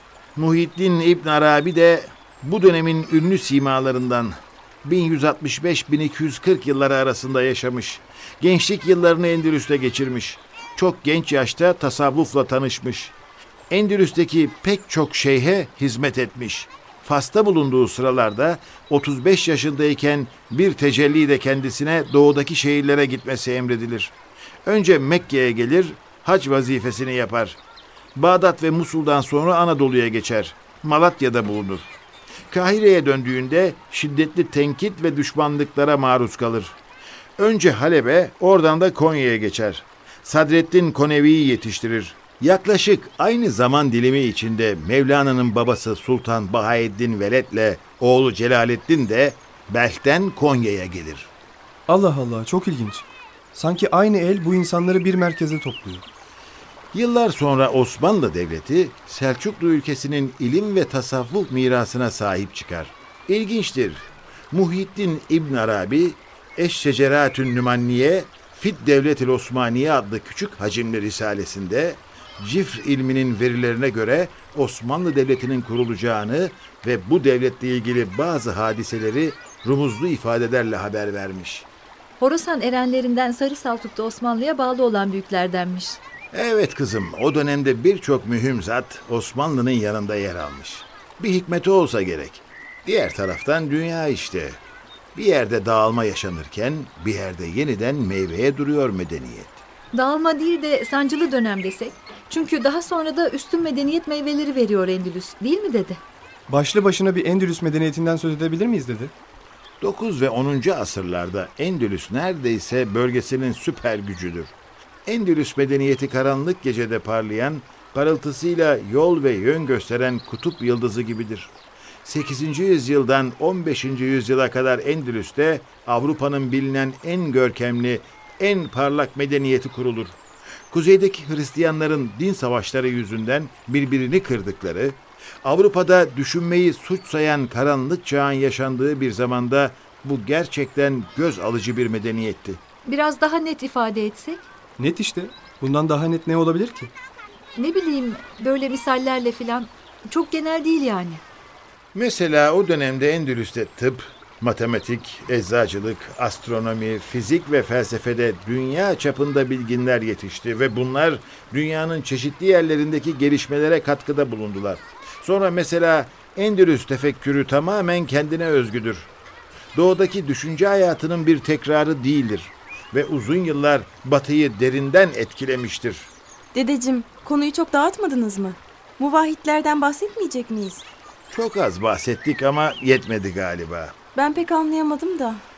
Muhyiddin İbn Arabi de bu dönemin ünlü simalarından 1165-1240 yılları arasında yaşamış. Gençlik yıllarını Endülüs'te geçirmiş. Çok genç yaşta tasavvufla tanışmış. Endülüs'teki pek çok şeyhe hizmet etmiş. Fas'ta bulunduğu sıralarda 35 yaşındayken bir tecelli de kendisine doğudaki şehirlere gitmesi emredilir. Önce Mekke'ye gelir, hac vazifesini yapar. Bağdat ve Musul'dan sonra Anadolu'ya geçer. Malatya'da bulunur. Kahire'ye döndüğünde şiddetli tenkit ve düşmanlıklara maruz kalır. Önce Halep'e, oradan da Konya'ya geçer. Sadreddin Konevi'yi yetiştirir. Yaklaşık aynı zaman dilimi içinde Mevlana'nın babası Sultan Bahaeddin Veled'le oğlu Celaleddin de Belh'ten Konya'ya gelir. Allah Allah çok ilginç. Sanki aynı el bu insanları bir merkeze topluyor. Yıllar sonra Osmanlı Devleti Selçuklu ülkesinin ilim ve tasavvuf mirasına sahip çıkar. İlginçtir. Muhyiddin İbn Arabi Eşşeceratün Nümanniye Fit Devletil Osmaniye adlı küçük hacimli risalesinde cifr ilminin verilerine göre Osmanlı Devleti'nin kurulacağını ve bu devletle ilgili bazı hadiseleri rumuzlu ifadelerle haber vermiş. Horasan erenlerinden Sarı Saltuk'ta Osmanlı'ya bağlı olan büyüklerdenmiş. Evet kızım, o dönemde birçok mühim zat Osmanlı'nın yanında yer almış. Bir hikmeti olsa gerek. Diğer taraftan dünya işte. Bir yerde dağılma yaşanırken bir yerde yeniden meyveye duruyor medeniyet. Dağılma değil de sancılı dönem desek. Çünkü daha sonra da üstün medeniyet meyveleri veriyor Endülüs. Değil mi dede? Başlı başına bir Endülüs medeniyetinden söz edebilir miyiz dedi. 9 ve 10. asırlarda Endülüs neredeyse bölgesinin süper gücüdür. Endülüs medeniyeti karanlık gecede parlayan, parıltısıyla yol ve yön gösteren kutup yıldızı gibidir. 8. yüzyıldan 15. yüzyıla kadar Endülüs'te Avrupa'nın bilinen en görkemli, en parlak medeniyeti kurulur. Kuzeydeki Hristiyanların din savaşları yüzünden birbirini kırdıkları, Avrupa'da düşünmeyi suç sayan karanlık çağın yaşandığı bir zamanda bu gerçekten göz alıcı bir medeniyetti. Biraz daha net ifade etsek. Net işte. Bundan daha net ne olabilir ki? Ne bileyim böyle misallerle filan. Çok genel değil yani. Mesela o dönemde Endülüs'te tıp, matematik, eczacılık, astronomi, fizik ve felsefede dünya çapında bilginler yetişti ve bunlar dünyanın çeşitli yerlerindeki gelişmelere katkıda bulundular. Sonra mesela Endülüs tefekkürü tamamen kendine özgüdür. Doğudaki düşünce hayatının bir tekrarı değildir ve uzun yıllar batıyı derinden etkilemiştir. Dedeciğim konuyu çok dağıtmadınız mı? Muvahhidlerden bahsetmeyecek miyiz? Çok az bahsettik ama yetmedi galiba. Ben pek anlayamadım da.